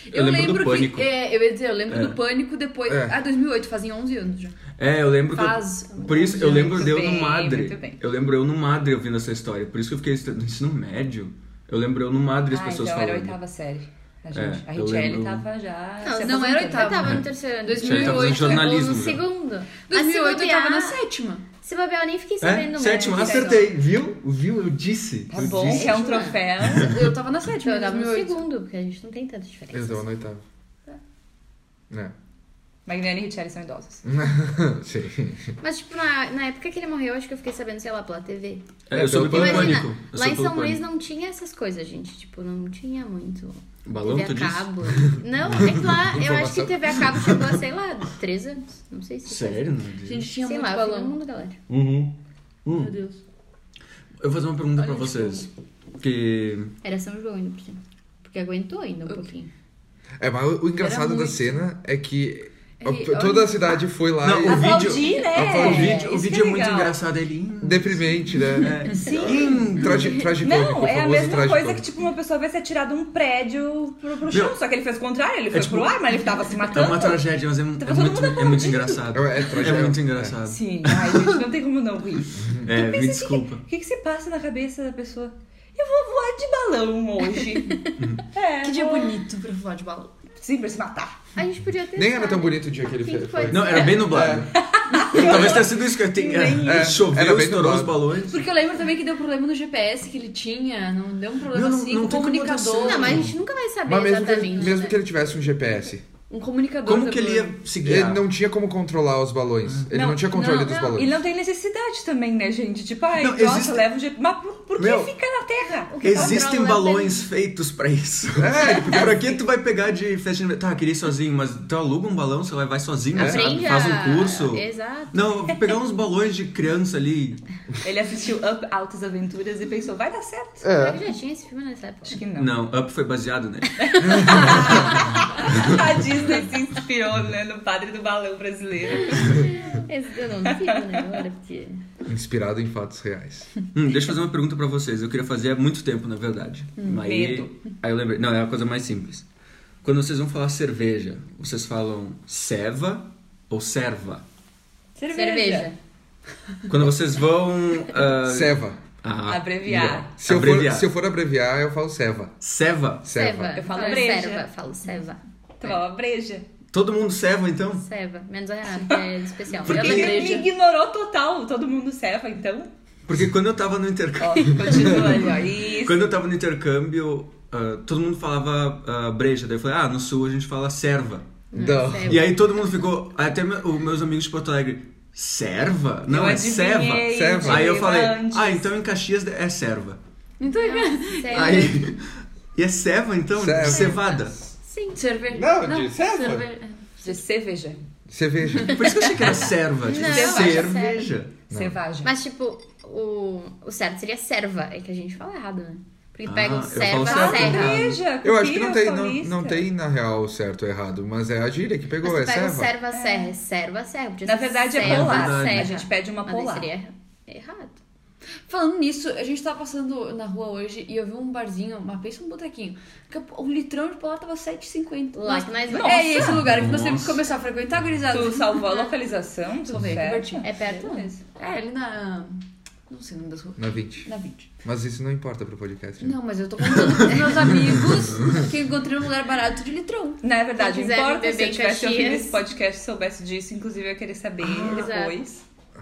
Eu lembro do Pânico. que. É, eu ia dizer, eu lembro É. do pânico depois. É. Ah, 2008, fazem 11 anos já. É, eu lembro que. eu- Faz. por isso, eu lembro um Muito de eu bem, no Madre. muito bem. Eu lembro eu no Madre ouvindo essa história. Por isso que eu fiquei estudando no ensino médio. Eu lembro eu no Madre as ah, pessoas então era a falando. oitava série. A, gente. É, a eu Richelle lembro- tava já. Não, se não era aposentando. oitava. Eu tava no terceiro ano. Dois- Já tava fazendo 2008, Ou jornalismo. no já. segundo. Mas 2008 se eu tava na bobear- sétima. Se bobear, eu nem fiquei sabendo É, mais. sétima, Então, acertei. Viu? Viu? Eu disse. Tá eu bom, disse. que é um troféu. Eu tava na Então, sétima, eu em tava no 2008. segundo, porque a gente não tem tanta diferença. Eu tava na oitava. É. Magnani e Richelle são idosos. Sim. Mas, tipo, na, na época que ele morreu, acho que eu fiquei sabendo, sei lá, pela TV. É, eu soube pelo Imagina, pânico. Eu lá soube em pelo São Luís Pânico. não tinha essas coisas, gente. Tipo, não tinha muito. Balão, tu TV a disse? cabo. Não, é que lá, eu acho que Informação. TV a cabo chegou a, sei lá, três anos. Não sei se. Sério, meu Deus. A gente tinha Sei muito lá, eu fui no balão. mundo da hora. Uhum. Meu Deus. Eu vou fazer uma pergunta Olha pra onde vocês. Que. Era São João ainda por cima. Porque aguentou ainda um pouquinho. É, mas o- o engraçado da muito. cena é que É, a- toda a cidade foi lá Não, e... o vídeo. Aplaudir, né? o vídeo, o Isso que vídeo é, muito legal. engraçado. Ele. "Hum, é deprimente, né? é, Sim. Tá hum, Tragi, tragicômico, Não, o é a famoso mesma tragicômico. coisa que, tipo, uma pessoa vê ser atirada de um prédio pro, pro chão. Não. Só que ele fez o contrário, ele foi tipo- pro ar, mas ele tava se É matando. uma tragédia, mas é, mu- Tava é tá todo muito, mundo é muito engraçado. É, é tragédia. muito engraçado. Sim, ai, gente, não tem como não rir. É, Eu pensei, assim, me desculpa. O que, que se passa na cabeça da pessoa? Eu vou voar de balão hoje. é, Que dia vou- bonito pra voar de balão. Sim, pra se matar. A gente podia ter. Nem era tão bonito o dia que ele Quem que fez. foi? foi. Não, era bem nublado. É. Talvez tenha sido isso que eu tenha. É, era Choveu, bem estourou os nublado. balões. Porque eu lembro também que deu problema no GPS que ele tinha, não deu um problema Não, não- assim não com tem o como dar comunicador. certo. Não, mas a gente nunca vai saber Mas mesmo que, exatamente. ele, mesmo né? que ele tivesse um GPS, Um comunicador. Como deu que ele problema. ia seguir? ele não tinha como controlar os balões. Ele não, Não, tinha controle não, dos não. balões. E não tem necessidade também, né, gente? Tipo, ai, Não, nossa, existe- leva um jeito. Mas por, por que Meu, fica na Terra? O que Existem controla é balões feitos pra isso. É, ele Pra que tu vai pegar de festa de... Tá, queria ir sozinho, mas tu aluga um balão, sei lá, vai sozinho, É. sabe? Aprende Faz a- um curso. Exato. Não, vou pegar uns balões de criança ali. Ele assistiu Up Altas Aventuras e pensou, vai dar certo. Será É. que já tinha esse filme nessa época? Acho que não. Não, Up foi baseado nele. A Disney se inspirou, né, no padre do balão brasileiro. Esse, eu não duvido, né? Agora, porque. Inspirado em fatos reais. Hum, deixa eu fazer uma pergunta pra vocês. Eu queria fazer há muito tempo, na verdade. Mas Hum, medo. Aí eu lembrei. Não, é a coisa mais simples. Quando vocês vão falar cerveja, vocês falam ceva ou serva? Cerveja. Quando vocês vão. ah, Seva. ah, Abreviar. não. Se eu, for, Abreviar. se eu for abreviar, eu falo Seva. Ceva. Seva. Eu falo breja. serva. Falo serva. Então, ó, breja. Todo mundo ceva, então? Serva. Menos a Renata, que é especial. Por Ela que Ele é que- breja. me ignorou total. Todo mundo serva, então. Porque quando eu tava no intercâmbio. Ó, continua ali, ó. Isso. Quando eu tava no intercâmbio, ah, todo mundo falava ah, breja. Daí eu falei, ah, no sul a gente fala serva. Não. É. serva. E aí todo mundo ficou, até me, os meus amigos de Porto Alegre, serva? Não, é serva. adivinhei, Serva. Aí eu falei, antes. ah, então em Caxias é serva. Então, Serva. Aí. E é serva então? Serva. Cevada. Sim. cerveja. Não, de serva. cerveja. De é cerveja. Cerveja. Por isso que eu achei que era serva. Tipo, Não, eu acho cerveja. Cerveja. Mas, tipo, o, o certo seria serva. É que a gente fala errado, né? Porque tu Ah, pega um eu serva, falo Ah, certo. né? serra. breja. Eu acho que não cupira, tem, não, paulista. não tem, na real, o certo ou errado, mas é a gíria que pegou, Mas tu é pega um Seva. serva, serra. É serva, serra. Podia Na ser verdade, é serva, polar. serra. A gente pede uma Mas daí polar. seria erra- errado. Falando nisso, a gente tava passando na rua hoje e eu vi um barzinho, uma pensa um botequinho. que O litrão de polar tava 7,50. Lá que nós vamos. É esse lugar que nós temos que Nossa. começar a frequentar, gurizada. Tu salvou a localização? Tudo Salvei, certo? Robertinho. É perto? É, ali na. Não sei o nome das ruas. Na 20. Na 20. Mas isso não importa pro É. podcast. né? Não, mas eu tô contando pros meus amigos que eu encontrei um lugar barato de litrão. Na é verdade, Quem não quiser importa beber se eu em tivesse ouvido Caxias. Ah, esse podcast e soubesse disso, inclusive eu ia querer saber exato. depois.